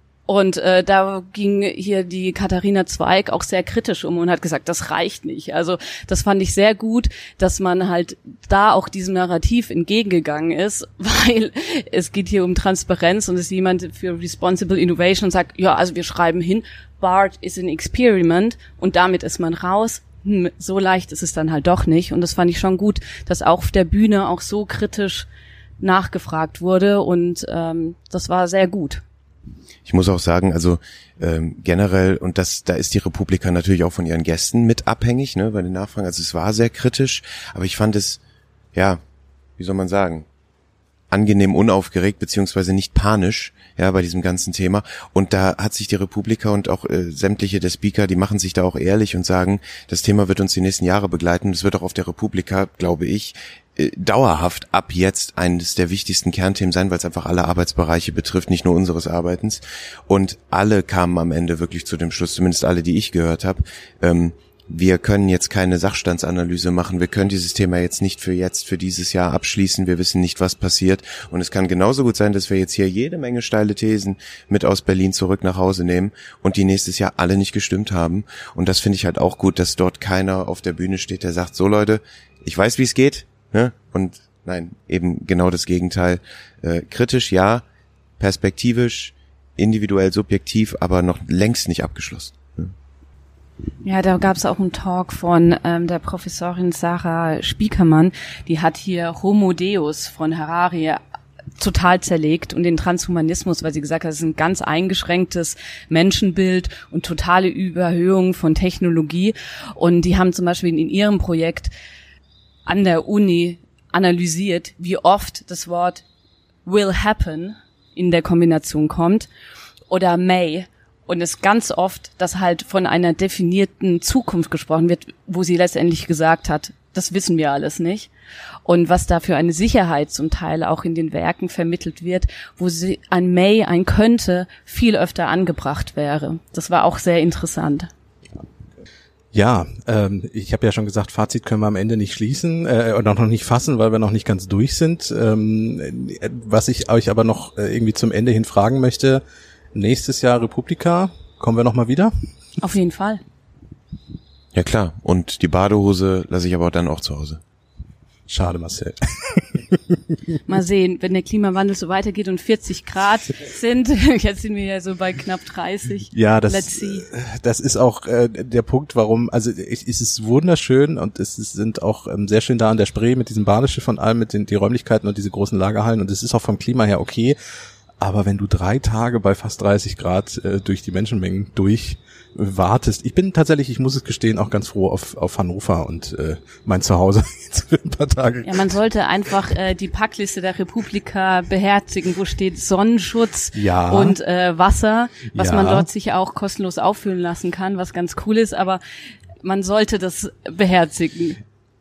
Und äh, da ging hier die Katharina Zweig auch sehr kritisch um und hat gesagt, das reicht nicht. Also das fand ich sehr gut, dass man halt da auch diesem Narrativ entgegengegangen ist, weil es geht hier um Transparenz und es jemand für Responsible Innovation und sagt, ja, also wir schreiben hin, BART is an experiment und damit ist man raus. Hm, so leicht ist es dann halt doch nicht. Und das fand ich schon gut, dass auch auf der Bühne auch so kritisch nachgefragt wurde und ähm, das war sehr gut. Ich muss auch sagen, also ähm, generell, und das, da ist die Republika natürlich auch von ihren Gästen mit abhängig, ne, bei den Nachfragen. Also es war sehr kritisch, aber ich fand es, ja, wie soll man sagen, angenehm unaufgeregt beziehungsweise nicht panisch, ja, bei diesem ganzen Thema. Und da hat sich die Republika und auch äh, sämtliche der Speaker, die machen sich da auch ehrlich und sagen, das Thema wird uns die nächsten Jahre begleiten. Das wird auch auf der Republika, glaube ich, dauerhaft ab jetzt eines der wichtigsten Kernthemen sein, weil es einfach alle Arbeitsbereiche betrifft, nicht nur unseres Arbeitens. Und alle kamen am Ende wirklich zu dem Schluss, zumindest alle, die ich gehört habe, ähm, wir können jetzt keine Sachstandsanalyse machen, wir können dieses Thema jetzt nicht für jetzt, für dieses Jahr abschließen, wir wissen nicht, was passiert. Und es kann genauso gut sein, dass wir jetzt hier jede Menge steile Thesen mit aus Berlin zurück nach Hause nehmen und die nächstes Jahr alle nicht gestimmt haben. Und das finde ich halt auch gut, dass dort keiner auf der Bühne steht, der sagt, so Leute, ich weiß, wie es geht, ne? Und nein, eben genau das Gegenteil. Äh, kritisch ja, perspektivisch, individuell subjektiv, aber noch längst nicht abgeschlossen. Ja, da gab es auch einen Talk von ähm, der Professorin Sarah Spiekermann, die hat hier Homo Deus von Harari total zerlegt und den Transhumanismus, weil sie gesagt hat, es ist ein ganz eingeschränktes Menschenbild und totale Überhöhung von Technologie. Und die haben zum Beispiel in ihrem Projekt an der Uni analysiert, wie oft das Wort will happen in der Kombination kommt oder may und es ganz oft, dass halt von einer definierten Zukunft gesprochen wird, wo sie letztendlich gesagt hat, das wissen wir alles nicht. und was da für eine Sicherheit zum Teil auch in den Werken vermittelt wird, wo sie, ein May, ein könnte viel öfter angebracht wäre. Das war auch sehr interessant. Ja, ähm, ich habe ja schon gesagt, Fazit können wir am Ende nicht schließen äh, oder noch nicht fassen, weil wir noch nicht ganz durch sind. Ähm, was ich euch aber noch äh, irgendwie zum Ende hin fragen möchte, nächstes Jahr Republika, kommen wir noch mal wieder? Auf jeden Fall. Ja klar, und die Badehose lasse ich aber dann auch zu Hause. Schade, Marcel. Mal sehen, wenn der Klimawandel so weitergeht und 40 Grad sind, jetzt sind wir ja so bei knapp 30. Ja, das, das ist auch äh, der Punkt, warum, also es, es ist wunderschön und es sind auch ähm, sehr schön da an der Spree mit diesem Badeschiff und allem, mit den die Räumlichkeiten und diese großen Lagerhallen und es ist auch vom Klima her okay. Aber wenn du drei Tage bei fast 30 Grad äh, durch die Menschenmengen durch wartest. Ich bin tatsächlich, ich muss es gestehen, auch ganz froh auf, auf Hannover und äh, mein Zuhause jetzt für ein paar Tage. Ja, man sollte einfach äh, die Packliste der Republika beherzigen, wo steht Sonnenschutz ja. und äh, Wasser, was Ja. man dort sich auch kostenlos auffüllen lassen kann, was ganz cool ist, aber man sollte das beherzigen.